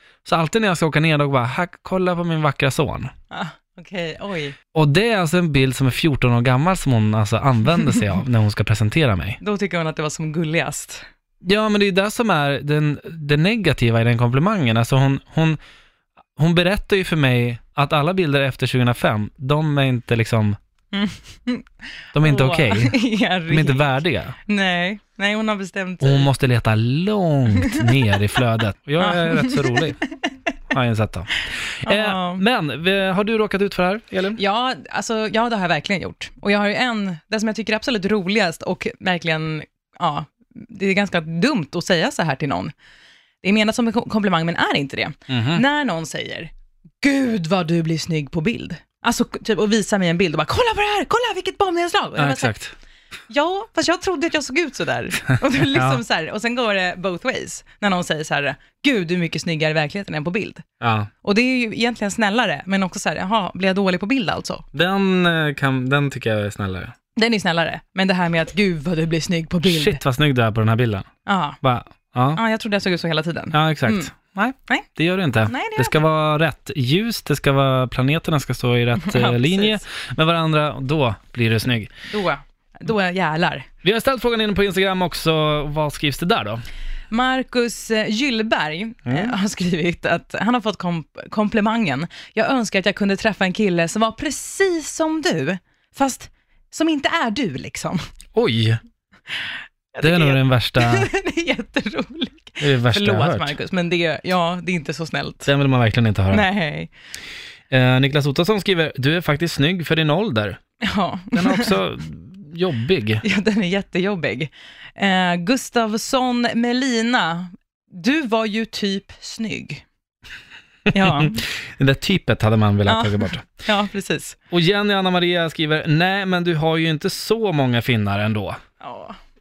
Så alltid när jag ska åka ner, då bara, här, kolla på min vackra son. Ja, Okej, oj. Och det är alltså en bild som är 14 år gammal som hon alltså använder sig av när hon ska presentera mig. Då tycker hon att det var som gulligast. Ja, men det är ju det som är den, det negativa i den komplimangen. Alltså hon, hon, hon berättar ju för mig att alla bilder efter 2005, de är inte liksom, Mm. de är inte Åh, okej. De är inte Harry. värdiga. Nej, nej, hon har bestämt Och sig. hon måste leta långt ner i flödet. Och jag är rätt så rolig, har jag insett då. Eh, Ja. men, vi- har du råkat ut för det här, Elin? Ja, alltså, ja, det har jag verkligen gjort. Och jag har ju en, det som jag tycker är absolut roligast och verkligen, ja, det är ganska dumt att säga så här till någon. Det är menat som en kom- komplimang, men är inte det. Mhm. Mm. När någon säger, gud vad du blir snygg på bild. Alltså, k- typ, och visar mig en bild och bara, kolla på det här, kolla vilket bombnedslag. Och jag Ja, bara så här, exakt. Ja, fast jag trodde att jag såg ut sådär. Och, det är liksom så här, och sen går det both ways, när någon säger så här, gud du är mycket snyggare i verkligheten än på bild. Ja. Och det är ju egentligen snällare, men också så här, jaha, blir jag dålig på bild alltså? Den, eh, kan, den tycker jag är snällare. Den är ju snällare, men det här med att gud vad du blir snygg på bild. Shit vad snygg du är på den här bilden. Ja, Bara, ja. ja jag trodde jag såg ut så hela tiden. Ja, exakt. Mm. Nej, Nej. det gör det inte. det gör det ska vara rätt ljus, det ska vara, planeterna ska stå i rätt eh, Ja, precis. linje med varandra, och då blir du snygg. Då, då är jag jävlar. Vi har ställt frågan in på Instagram också, vad skrivs det där då? Marcus eh, Gyllberg eh, Mm. har skrivit att han har fått kom- komplimangen. Jag önskar att jag kunde träffa en kille som var precis som du, fast som inte är du liksom. Oj, det är tycker nog jag- den värsta, det Den är jätterolig. är det värsta jag har Förlåt hört. Marcus, men det, ja, det är inte så snällt. Den vill man verkligen inte höra. Nej. Eh, Niklas Ottosson skriver, du är faktiskt snygg för din ålder. Ja. Den är också jobbig. ja, den är jättejobbig. Eh, Gustavsson Melina, du var ju typ snygg. Ja, Det där typet hade man velat Ja. ta bort. ja precis. Och Jenny Anna Maria skriver, nej men du har ju inte så många finnar ändå. Ja.